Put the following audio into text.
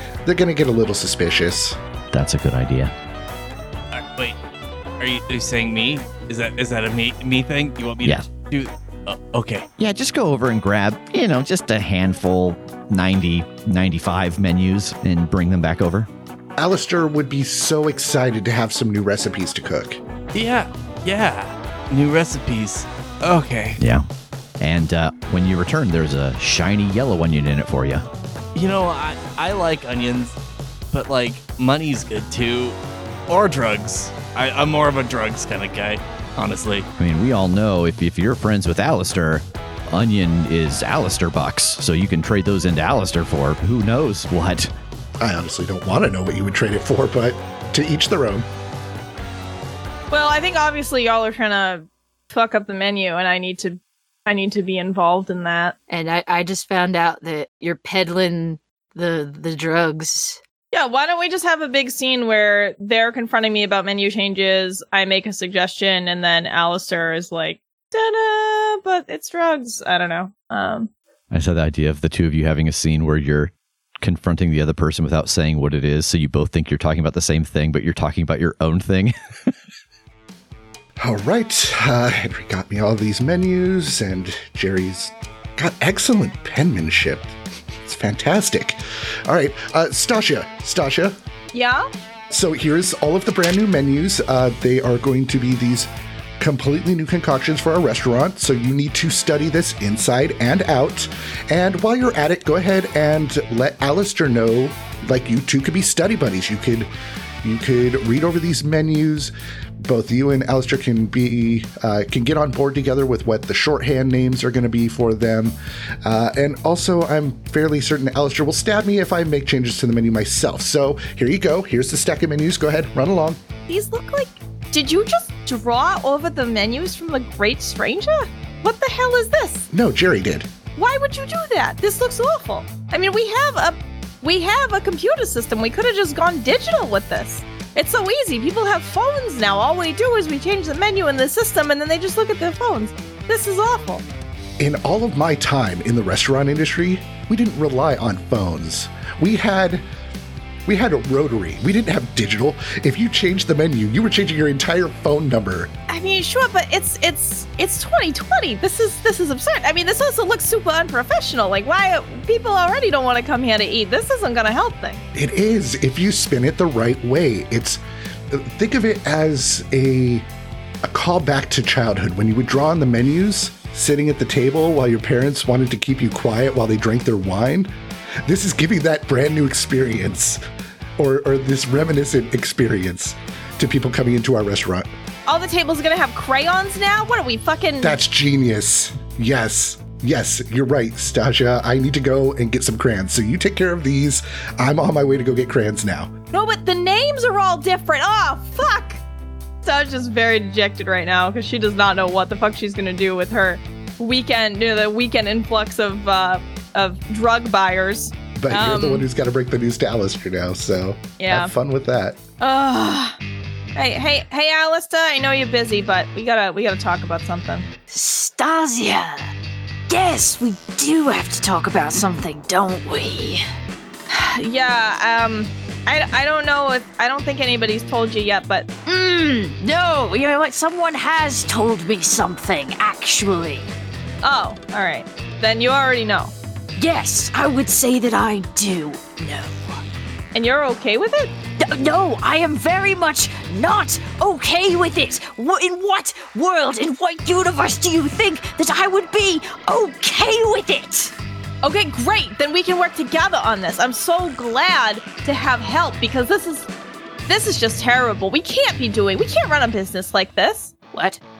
they're going to get a little suspicious. That's a good idea. Uh, wait, are you, are you saying me? Is that is that a me me thing? You want me Yeah. to do? Uh, okay. Yeah, just go over and grab, you know, just a handful, 90, 95 menus and bring them back over. Alistair would be so excited to have some new recipes to cook. Yeah, yeah. New recipes. Okay. Yeah. And uh, when you return, there's a shiny yellow onion in it for you. You know, I I like onions, but like money's good too, or drugs. I, I'm more of a drugs kind of guy, honestly. I mean, we all know if, if you're friends with Alistair, onion is Alistair bucks. So you can trade those into Alistair for who knows what. I honestly don't want to know what you would trade it for, but to each their own. Well, I think obviously y'all are trying to fuck up the menu, and I need to I need to be involved in that. And I, I just found out that you're peddling the the drugs. Yeah, why don't we just have a big scene where they're confronting me about menu changes, I make a suggestion, and then Alistair is like, ta-da, but it's drugs. I don't know. Um, I just had the idea of the two of you having a scene where you're confronting the other person without saying what it is, so you both think you're talking about the same thing, but you're talking about your own thing. All right, uh, Henry got me all these menus, and Jerry's got excellent penmanship. It's fantastic. All right, uh, Stacia, Stacia. yeah? So here's all of the brand new menus. Uh, they are going to be these completely new concoctions for our restaurant. So you need to study this inside and out. And while you're at it, go ahead and let Alistair know. Like you two could be study buddies. You could you could read over these menus. Both you and Alistair can be uh, can get on board together with what the shorthand names are going to be for them. Uh, and also, I'm fairly certain Alistair will stab me if I make changes to the menu myself. So here you go. Here's the stack of menus. Go ahead, run along. These look like. Did you just draw over the menus from the Great Stranger? What the hell is this? No, Jerry did. Why would you do that? This looks awful. I mean, we have a we have a computer system. We could have just gone digital with this. It's so easy. People have phones now. All we do is we change the menu in the system and then they just look at their phones. This is awful. In all of my time in the restaurant industry, we didn't rely on phones. We had we had a rotary. We didn't have digital. If you changed the menu, you were changing your entire phone number. I mean, sure, but it's it's it's 2020. This is this is absurd. I mean, this also looks super unprofessional. Like, why people already don't want to come here to eat? This isn't gonna help things. It is if you spin it the right way. It's think of it as a a callback to childhood when you would draw on the menus sitting at the table while your parents wanted to keep you quiet while they drank their wine. This is giving that brand new experience or, or this reminiscent experience to people coming into our restaurant. All the tables are gonna have crayons now. What are we fucking? That's genius. Yes. Yes, you're right, Stacia. I need to go and get some crayons. So you take care of these. I'm on my way to go get crayons now. no, but the names are all different. Oh fuck! Sta's just very dejected right now because she does not know what the fuck she's gonna do with her weekend, you know, the weekend influx of uh, of drug buyers. But you're the Um, one who's got to break the news to Alistair now. So Yeah. have fun with that. Ugh. Hey, hey, hey, Alistair. I know you're busy, but we gotta we gotta talk about something. Stacia. Yes, we do have to talk about something, don't we? Yeah. Um. I, I don't know if I don't think anybody's told you yet, but Mm, no, you know what? Someone has told me something, actually. oh, all right. Then you already know, Yes, I would say that I do know. and you're okay with it. No, I am very much not okay with it. In what world, in what universe do you think that I would be okay with it? Okay, great. Then we can work together on this. I'm so glad to have help because this is this is just terrible. We can't be doing. We can't run a business like this. What?